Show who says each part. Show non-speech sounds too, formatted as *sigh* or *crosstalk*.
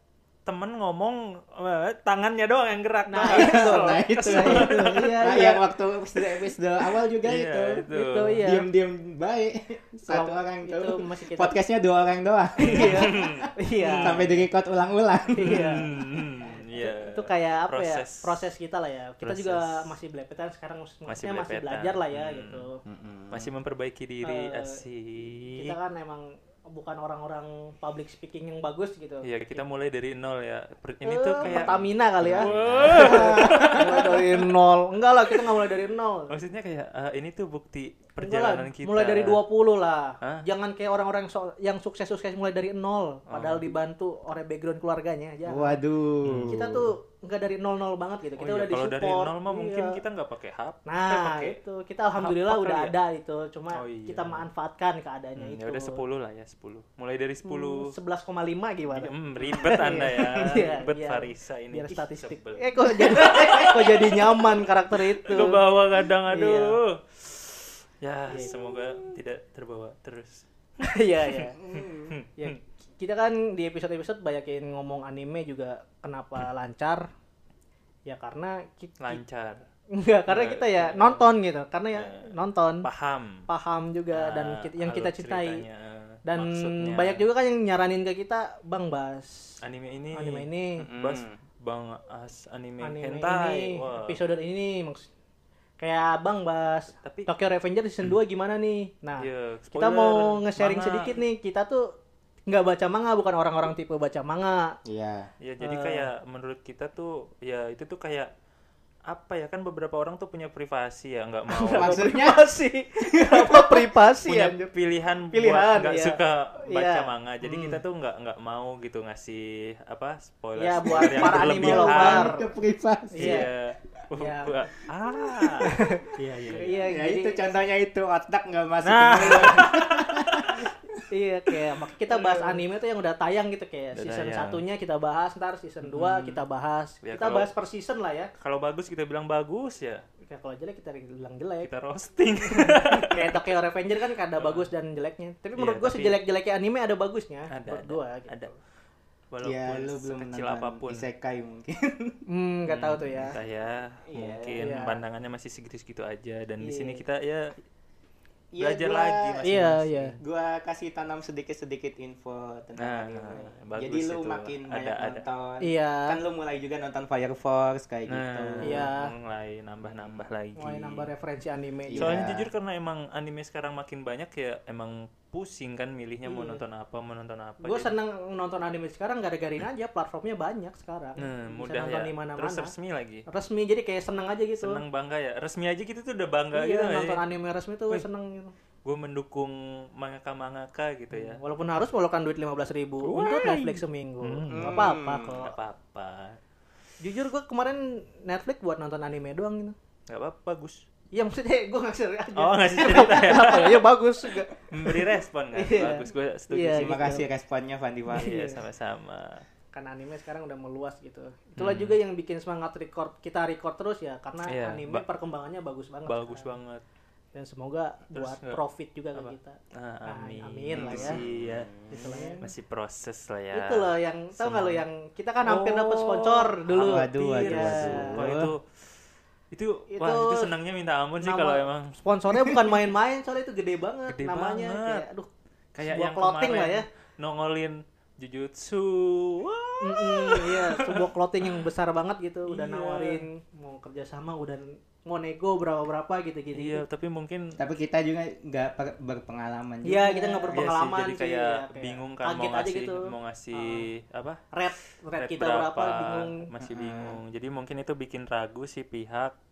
Speaker 1: temen ngomong eh, tangannya doang yang gerak
Speaker 2: nah
Speaker 1: Tau nggak?
Speaker 2: itu
Speaker 3: Nah, itu.
Speaker 2: Nah, itu. iya
Speaker 3: Nah,
Speaker 2: iya
Speaker 3: yang waktu episode, episode awal juga
Speaker 1: Iya,
Speaker 3: itu.
Speaker 1: itu.
Speaker 2: itu iya
Speaker 3: Diam-diam baik. Satu
Speaker 2: Kalau
Speaker 3: orang
Speaker 2: itu
Speaker 3: tuh.
Speaker 2: masih kita
Speaker 3: Podcastnya dua orang doang.
Speaker 2: iya *laughs* iya
Speaker 3: Sampai di record ulang-ulang.
Speaker 2: iya
Speaker 1: Hmm, iya
Speaker 2: itu kayak apa ya
Speaker 1: Proses.
Speaker 2: proses kita lah ya kita
Speaker 1: Proses.
Speaker 2: juga masih belepetan sekarang maksudnya masih,
Speaker 1: belepetan.
Speaker 2: belajar lah ya
Speaker 1: Hmm.
Speaker 2: gitu
Speaker 1: masih memperbaiki diri
Speaker 2: Eh,
Speaker 1: asik
Speaker 2: kita kan emang bukan orang-orang public speaking yang bagus gitu
Speaker 1: iya kita mulai dari nol ya Per- ini tuh
Speaker 2: Eh,
Speaker 1: kayak
Speaker 2: Pertamina kali ya mulai dari nol enggak lah kita nggak mulai dari nol
Speaker 1: maksudnya kayak eh, ini tuh bukti
Speaker 2: Enggak lah,
Speaker 1: perjalanan kita
Speaker 2: Mulai dari 20 lah.
Speaker 1: Hah? Ah.
Speaker 2: Jangan kayak orang-orang yang so- yang sukses-sukses mulai dari nol padahal dibantu oleh background keluarganya aja.
Speaker 3: *laughs* Waduh. Iya.
Speaker 2: Kita tuh enggak dari nol-nol banget gitu.
Speaker 1: Oh
Speaker 2: Kita
Speaker 1: iya,
Speaker 2: udah
Speaker 1: kalau
Speaker 2: disupport.
Speaker 1: dari nol mah
Speaker 2: Iya.
Speaker 1: mungkin kita nggak pakai HP kita
Speaker 2: Nah,
Speaker 1: *laughs* pakai
Speaker 2: itu kita alhamdulillah
Speaker 1: apa
Speaker 2: udah
Speaker 1: kali ya?
Speaker 2: ada itu. Cuma
Speaker 1: Oh iya.
Speaker 2: kita manfaatkan keadaannya
Speaker 1: Hmm,
Speaker 2: itu. Hmm,
Speaker 1: ya udah 10 lah ya 10 mulai dari 10
Speaker 2: 11,5 gimana?
Speaker 1: Hmm,
Speaker 2: *laughs*
Speaker 1: ribet anda ya
Speaker 2: Iya,
Speaker 1: ribet
Speaker 2: biar-
Speaker 1: Farisa ini
Speaker 2: Biar
Speaker 1: Ih,
Speaker 2: statistik.
Speaker 1: sebel.
Speaker 2: Eh kok jadi *laughs* kok jadi nyaman karakter itu.
Speaker 1: ke bawah kadang aduh
Speaker 2: Iya.
Speaker 1: ya semoga tidak terbawa terus
Speaker 2: *laughs* Iya iya.
Speaker 1: Hmm.
Speaker 2: Ya, kita kan di episode-episode
Speaker 1: Hmm.
Speaker 2: banyakin ngomong anime juga kenapa lancar? Ya karena kita,
Speaker 1: lancar
Speaker 2: Enggak, karena kita ya nonton gitu. Karena ya
Speaker 1: Iya.
Speaker 2: nonton
Speaker 1: paham
Speaker 2: paham juga dan
Speaker 1: Ah,
Speaker 2: ki- yang
Speaker 1: alur
Speaker 2: kita cintai.
Speaker 1: ceritanya,
Speaker 2: Dan
Speaker 1: maksudnya.
Speaker 2: banyak juga kan yang nyaranin ke kita, "Bang, bahas
Speaker 1: anime ini Hmm.
Speaker 2: anime ini,
Speaker 1: Bas
Speaker 3: Mm.
Speaker 1: bang as anime,
Speaker 2: anime
Speaker 1: hentai
Speaker 2: ini,
Speaker 1: Wah.
Speaker 2: episode ini." Maksud kayak Bang bahas
Speaker 1: tapi
Speaker 2: Tokyo Revenger season 2 gimana nih? Nah,
Speaker 1: ya, spoiler,
Speaker 2: kita mau nge-sharing
Speaker 1: manga.
Speaker 2: sedikit nih. Kita tuh nggak baca manga, bukan orang-orang tipe baca manga.
Speaker 3: Iya.
Speaker 1: Ya jadi
Speaker 2: Eh.
Speaker 1: kayak menurut kita tuh ya itu tuh kayak apa ya kan beberapa orang tuh punya privasi ya nggak mau
Speaker 3: Maksudnya
Speaker 2: privasi. Apa privasi
Speaker 1: punya
Speaker 2: ya?
Speaker 1: pilihan,
Speaker 2: Pilihan,
Speaker 1: buat nggak
Speaker 2: iya.
Speaker 1: suka baca
Speaker 2: Iya.
Speaker 1: manga jadi
Speaker 2: Hmm.
Speaker 1: kita tuh nggak nggak mau gitu ngasih apa spoiler *laughs*
Speaker 2: Ya, buat
Speaker 1: spoiler yang
Speaker 2: para anime
Speaker 1: berlebihan.
Speaker 2: lover.
Speaker 3: ke privasi.
Speaker 1: iya
Speaker 2: Iya.
Speaker 1: Wah, ah iya iya iya.
Speaker 2: Iya,
Speaker 3: Ya
Speaker 2: jadi-
Speaker 3: itu contohnya itu otak nggak masuk.
Speaker 1: Nah.
Speaker 3: dulu.
Speaker 2: Iya kayak mak- kita bahas anime tuh yang udah tayang gitu
Speaker 1: Udah
Speaker 2: kayak season
Speaker 1: tayang.
Speaker 2: satunya kita bahas ntar season 2 kita bahas
Speaker 1: Ya,
Speaker 2: kita
Speaker 1: kalau-
Speaker 2: bahas per season lah ya
Speaker 1: kalau bagus kita bilang bagus ya
Speaker 2: kayak kalau jelek kita bilang jelek
Speaker 1: kita roasting
Speaker 2: kayak Tokyo Revenger kan ada bagus dan jeleknya tapi
Speaker 1: Iya,
Speaker 2: menurut gua
Speaker 1: tapi-
Speaker 2: sejelek-jeleknya anime ada bagusnya
Speaker 1: ada
Speaker 2: menurut
Speaker 1: ada,
Speaker 2: gua gitu.
Speaker 1: ada
Speaker 3: ya
Speaker 1: walaupun
Speaker 3: lu belum
Speaker 1: kecil
Speaker 3: nonton
Speaker 1: apapun
Speaker 3: isekai
Speaker 2: *laughs*
Speaker 3: mungkin.
Speaker 2: hmm nggak tahu tuh ya
Speaker 1: saya
Speaker 2: Iya,
Speaker 1: mungkin
Speaker 2: iya.
Speaker 1: pandangannya masih segitu-segitu aja dan di
Speaker 2: Iya.
Speaker 1: sini kita ya
Speaker 3: Iya,
Speaker 1: belajar
Speaker 3: gua-
Speaker 1: lagi masing-masing.
Speaker 2: iya iya
Speaker 3: gua kasih tanam sedikit-sedikit info
Speaker 1: Nah,
Speaker 3: tentang anime.
Speaker 1: bagus
Speaker 3: Jadi lu
Speaker 1: itu.
Speaker 3: makin
Speaker 1: Ada-
Speaker 3: banyak
Speaker 1: ada.
Speaker 3: nonton.
Speaker 2: iya
Speaker 3: Kan lu mulai juga nonton Fire Force kayak
Speaker 1: Nah,
Speaker 3: gitu.
Speaker 2: Iya.
Speaker 1: mulai nambah-nambah lagi.
Speaker 2: mulai nambah ya. referensi anime
Speaker 3: Iya.
Speaker 1: Soalnya jujur karena emang anime sekarang makin banyak ya emang pusing kan milihnya mau
Speaker 2: Iya.
Speaker 1: nonton apa, mau nonton apa.
Speaker 2: gue
Speaker 1: Jadi-
Speaker 2: seneng nonton anime sekarang gara-garain aja platformnya banyak sekarang
Speaker 1: Nah,
Speaker 2: Bisa
Speaker 1: mudah
Speaker 2: nonton
Speaker 1: ya.
Speaker 2: di mana-mana Iya.
Speaker 1: Terus resmi lagi.
Speaker 2: resmi jadi kayak seneng aja gitu
Speaker 1: Seneng bangga ya. Resmi aja kita tuh udah bangga
Speaker 2: iya,
Speaker 1: gitu
Speaker 2: nonton
Speaker 1: nonton
Speaker 2: anime resmi tuh
Speaker 1: Wih.
Speaker 2: seneng gitu
Speaker 1: Gue mendukung mangaka-mangaka gitu ya.
Speaker 2: Walaupun harus meluangkan duit 15.000 ribu
Speaker 1: Wah.
Speaker 2: untuk Netflix seminggu,
Speaker 1: Hmm.
Speaker 2: nggak apa-apa kok.
Speaker 1: Gak apa-apa.
Speaker 2: Jujur gue kemarin Netflix buat nonton anime doang gitu.
Speaker 1: Gak apa-apa, Gus.
Speaker 2: Iya maksudnya gue ngasih aja.
Speaker 1: Oh, *laughs* ngasih cerita
Speaker 2: *laughs*
Speaker 1: ya.
Speaker 2: Kenapa ya? Ya bagus. juga.
Speaker 1: Memberi respon kan.
Speaker 2: Iya.
Speaker 1: Bagus, gue setuju
Speaker 2: Iya,
Speaker 1: sih.
Speaker 3: Terima
Speaker 2: gitu.
Speaker 3: kasih responnya Fandi Fandi.
Speaker 1: Iya, sama-sama.
Speaker 2: Karena Kan anime sekarang udah meluas gitu. Itulah juga yang bikin semangat record kita record terus ya karena
Speaker 1: Hmm. Iya,
Speaker 2: anime
Speaker 1: ba-
Speaker 2: perkembangannya bagus banget.
Speaker 1: Bagus
Speaker 2: sekarang.
Speaker 1: banget.
Speaker 2: Dan semoga
Speaker 1: Terus
Speaker 2: buat
Speaker 1: nggak-
Speaker 2: profit juga ke
Speaker 1: apa?
Speaker 2: kita.
Speaker 1: Nah,
Speaker 2: Ah,
Speaker 1: amin.
Speaker 2: amin lah
Speaker 1: Itu
Speaker 2: ya.
Speaker 1: sih ya.
Speaker 2: Gitu lah ya.
Speaker 1: Masih proses lah ya.
Speaker 2: Itu loh yang tau nggak lo yang kita kan hampir
Speaker 1: Oh,
Speaker 2: dapat sponsor dulu.
Speaker 3: hampir. Waduh, waduh,
Speaker 2: Iya.
Speaker 3: waduh.
Speaker 1: Wah, itu itu
Speaker 2: Itu-
Speaker 1: wah itu senangnya minta ampun sih
Speaker 2: Nama-
Speaker 1: kalau emang
Speaker 2: Sponsornya bukan main-main soalnya itu gede banget
Speaker 1: Gede
Speaker 2: namanya
Speaker 1: banget.
Speaker 2: kayak aduh
Speaker 1: kayak
Speaker 2: sebuah
Speaker 1: yang
Speaker 2: clothing
Speaker 1: kemarin
Speaker 2: lah ya.
Speaker 1: nongolin jujutsu. Wah.
Speaker 2: Mm-mm, iya, sebuah clothing yang besar banget gitu, udah
Speaker 1: Iya.
Speaker 2: nawarin mau kerjasama, udah mau nego berapa berapa gitu gitu.
Speaker 1: Iya, tapi mungkin
Speaker 3: *laughs* Tapi kita juga nggak per- berpengalaman juga.
Speaker 2: Iya, kita nggak
Speaker 1: iya sih,
Speaker 2: berpengalaman
Speaker 1: jadi
Speaker 2: sih,
Speaker 1: kayak
Speaker 2: ya, kayak
Speaker 1: bingung kan mau
Speaker 2: kaget aja
Speaker 1: ngasih
Speaker 2: gitu.
Speaker 1: mau ngasih apa?
Speaker 2: Red, red,
Speaker 1: rate
Speaker 2: kita berapa, bingung Ah.
Speaker 1: Masih
Speaker 3: Mm-mm.
Speaker 1: bingung. Jadi mungkin itu bikin ragu si pihak